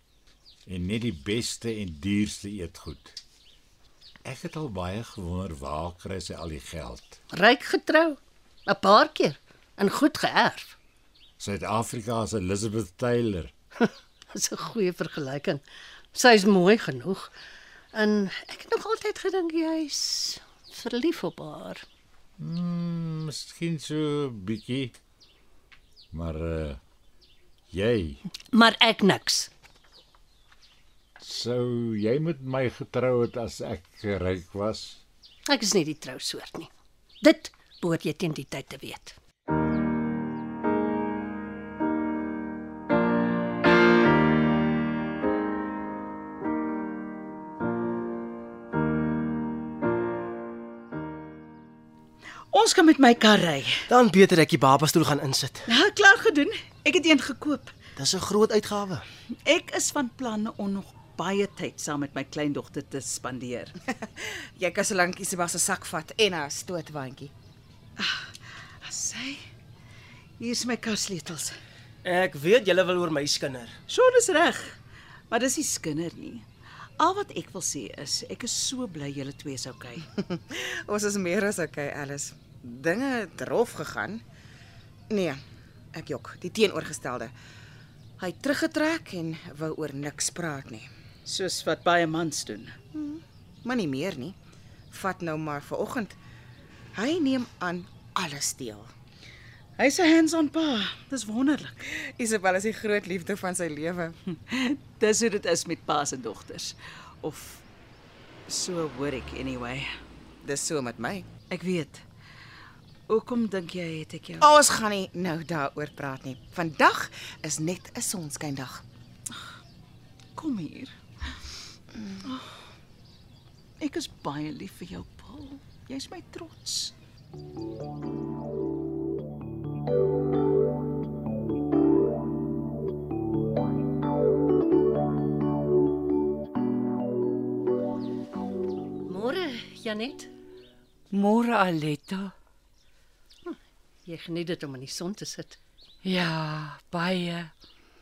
En net die beste en duurste eetgoed. Ek het al baie gewonder waar kry sy al die geld? Ryk getrou, 'n paar keer en goed geërf. Suid-Afrika se Elizabeth Taylor. Dis 'n goeie vergelyking. Sy's mooi genoeg. En ek het nog altyd gedink jy's verlief op haar. Mm, miskien so 'n bietjie. Maar uh jy, Maar ek niks. Sou jy met my getrou het as ek ryk was? Ek is nie die trousoort nie. Dit behoort jy teen die tyd te weet. Ons kan met my kar ry. Dan beter ek die babastoel gaan insit. Nou, klaar gedoen. Ek het een gekoop. Dis 'n groot uitgawe. Ek is van plan om nog baie tyd saam met my kleindogter te spandeer. Jy kan so lank Isabel se sak vat en haar stootwandjie. Sy. Hier is my karsleutels. Ek weet julle wil oor my skinder. Sean is reg. Maar dis nie skinder nie. Al wat ek wil sê is ek is so bly julle twee is okay. Ons is meer as okay, Alice. Dinge het rof gegaan. Nee, ek jok, die teenoorgestelde. Hy het teruggetrek en wou oor niks praat nie. Soos wat baie mans doen. Maar nie meer nie. Vat nou maar vanoggend. Hy neem aan alles deel. Hy's 'n hands-on pa. Dis wonderlik. Isabel is die groot liefde van sy lewe. Hm, Dis hoe dit is met pa's en dogters. Of so hoor ek anyway. Dis so met my. Ek weet. Hoekom dink jy het ek jou? Ons gaan nie nou daaroor praat nie. Vandag is net 'n sonskyndag. Kom hier. Oh, Ek is baie lief vir jou, Paul. Jy's my trots. Môre, Janet, Môre Aletta. Hm, jy geniet dit om in die son te sit. Ja, baie.